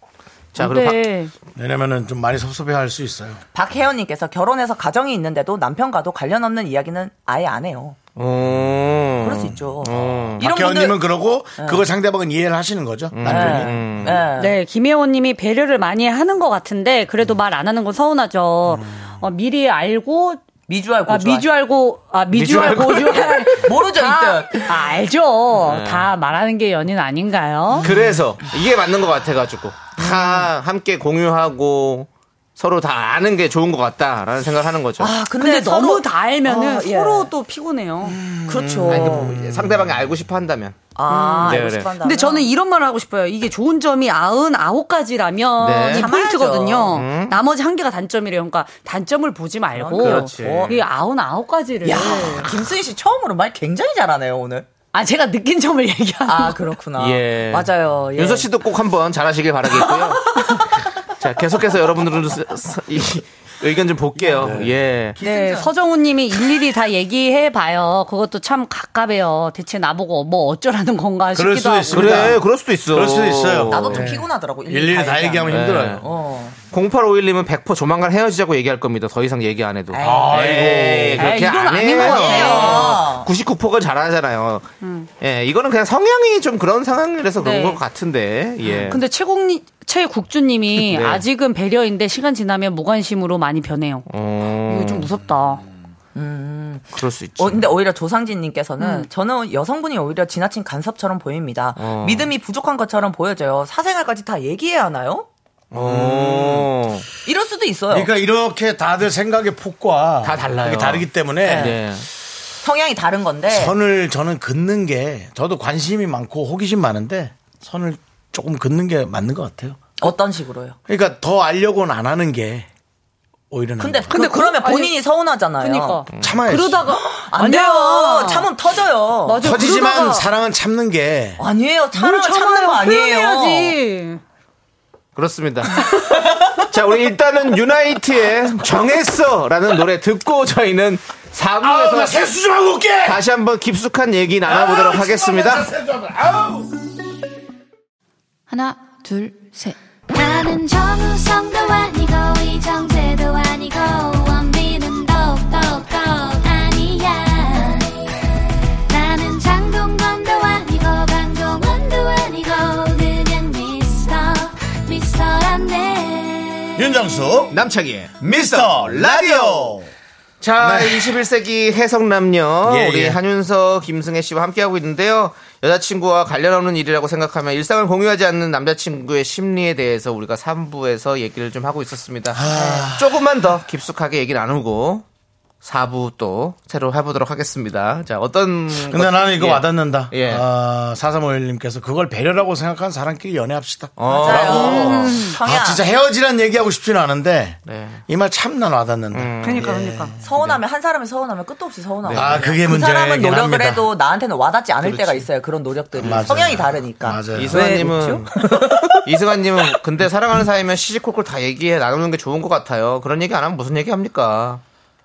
자, 그리고 네. 왜냐면은 좀 많이 섭섭해할 수 있어요. 박혜원님께서 결혼해서 가정이 있는데도 남편과도 관련 없는 이야기는 아예 안 해요. 그럴 수 있죠. 어. 박혜원님은 분들- 그러고 네. 그걸 상대방은 이해를 하시는 거죠. 남편이. 예. 음. 네, 김혜원님이 배려를 많이 하는 것 같은데 그래도 말 안 하는 건 서운하죠. 음. 어, 미리 알고 미주알 고주알 아, 미주알 고 아 미주알 미주알 고주알 모르죠 다 아, 알죠. 네. 다 말하는 게 연인 아닌가요? 그래서 이게 맞는 것 같아가지고 다 함께 공유하고 서로 다 아는 게 좋은 것 같다라는 생각을 하는 거죠. 근데, 너무 다 알면은 어, 예. 서로 또 피곤해요. 그렇죠. 아니, 뭐 이제 상대방이 알고 싶어 한다면. 아, 네, 알고 그래. 싶어 한다. 음. 근데 저는 이런 말을 하고 싶어요. 이게 좋은 점이 99가지라면 네. 이 참아야죠. 포인트거든요. 음. 나머지 한 개가 단점이래요. 그러니까 단점을 보지 말고 그렇지. 이 99가지를 야, 네. 김승희 씨 처음으로 말 굉장히 잘하네요 오늘. 아 제가 느낀 점을 얘기하는 아 그렇구나. 예. 맞아요. 예. 윤서 씨도 꼭 한번 잘하시길 바라겠고요. 자, 계속해서 여러분들은 스- 스- 이 의견 좀 볼게요. 예. 네, 서정우님이 일일이 다 얘기해 봐요. 그것도 참 갑갑해요. 대체 나보고 뭐 어쩌라는 건가 싶기도 그럴 수도 하고. 있습니다. 그래, 그럴 수도 있어. 그럴 수도 있어요. 나도 좀 예. 피곤하더라고. 네. 일일이 다 얘기하면 네. 힘들어요. 어. 0851님은 100% 조만간 헤어지자고 얘기할 겁니다. 더 이상 얘기 안 해도. 아이고. 에이, 그렇게 에이, 이건 안 아닌 것 해요. 같아요. 99%가 잘하잖아요. 음. 예, 이거는 그냥 성향이 좀 그런 상황이라서 그런 네. 것 같은데. 예. 근데 최국님, 최국주님이 네. 아직은 배려인데 시간 지나면 무관심으로 많이 변해요. 어, 이거 좀 무섭다. 그럴 수 있죠. 어, 근데 오히려 조상진님께서는 음. 저는 여성분이 오히려 지나친 간섭처럼 보입니다. 어. 믿음이 부족한 것처럼 보여져요. 사생활까지 다 얘기해야 하나요? 어. 이럴 수도 있어요. 그러니까 이렇게 다들 생각의 폭과 다 달라요. 다르기 때문에 음. 네. 성향이 다른 건데. 선을 저는 긋는 게 저도 관심이 많고 호기심 많은데 선을 조금 긋는 게 맞는 것 같아요. 어떤 식으로요? 그러니까 더 알려고는 안 하는 게 오히려 나은 근데, 것 음. 같아요. 근데 그, 러면 본인이 서운하잖아요. 그러니까. 참아야지. 그러다가 안 아니야. 돼요. 참으면 터져요. 터지지만 사랑은 참는 게 아니에요. 사랑을 참는 거 아니에요. 그렇습니다. 자, 우리 일단은 유나이트의 정했어라는 노래 듣고 저희는 아우, 나 4부에서 세수 좀 하고 올게! 다시 한번 깊숙한 얘기 나눠보도록 아우, 하겠습니다. 진짜 나 세수 안 해. 아우! 하나, 둘, 셋. 나는 정우성도 아니고 이정재도 아니고 원빈은 더욱더 아니야 나는 장동건도 아니고 강동원도 아니고 그냥 미스터 미스터란데 윤정수 남창희의 미스터 라디오 자, 21세기 해성남녀 네. 예, 우리 예. 한윤서, 김승혜 씨와 함께하고 있는데요. 여자친구와 관련 없는 일이라고 생각하면 일상을 공유하지 않는 남자친구의 심리에 대해서 아. 우리가 3부에서 얘기를 좀 하고 있었습니다. 조금만 더 깊숙하게 얘기 나누고 4부 또 새로 해보도록 하겠습니다. 자, 어떤. 근데 것- 나는 이거 예. 와닿는다. 예. 아, 4351님께서 그걸 배려라고 생각한 사람끼리 연애합시다. 어. 라고. 성향. 아, 진짜 헤어지란 얘기하고 싶지는 않은데 네. 음, 이 말 참 난 와닿는다. 예. 네. 서운하면 한 사람이 서운하면 끝도 없이 서운하고. 네. 아, 그게 그 사람은 문제긴 노력을 합니다. 해도 나한테는 와닿지 않을 그렇지. 때가 있어요. 그런 노력들이 맞아요. 성향이 다르니까. 그러니까 네. 이승환님은 이승환님은 근데 사랑하는 사이면 시시콜콜 다 얘기해 나누는 게 좋은 것 같아요. 그런 얘기 안 하면 무슨 얘기 합니까?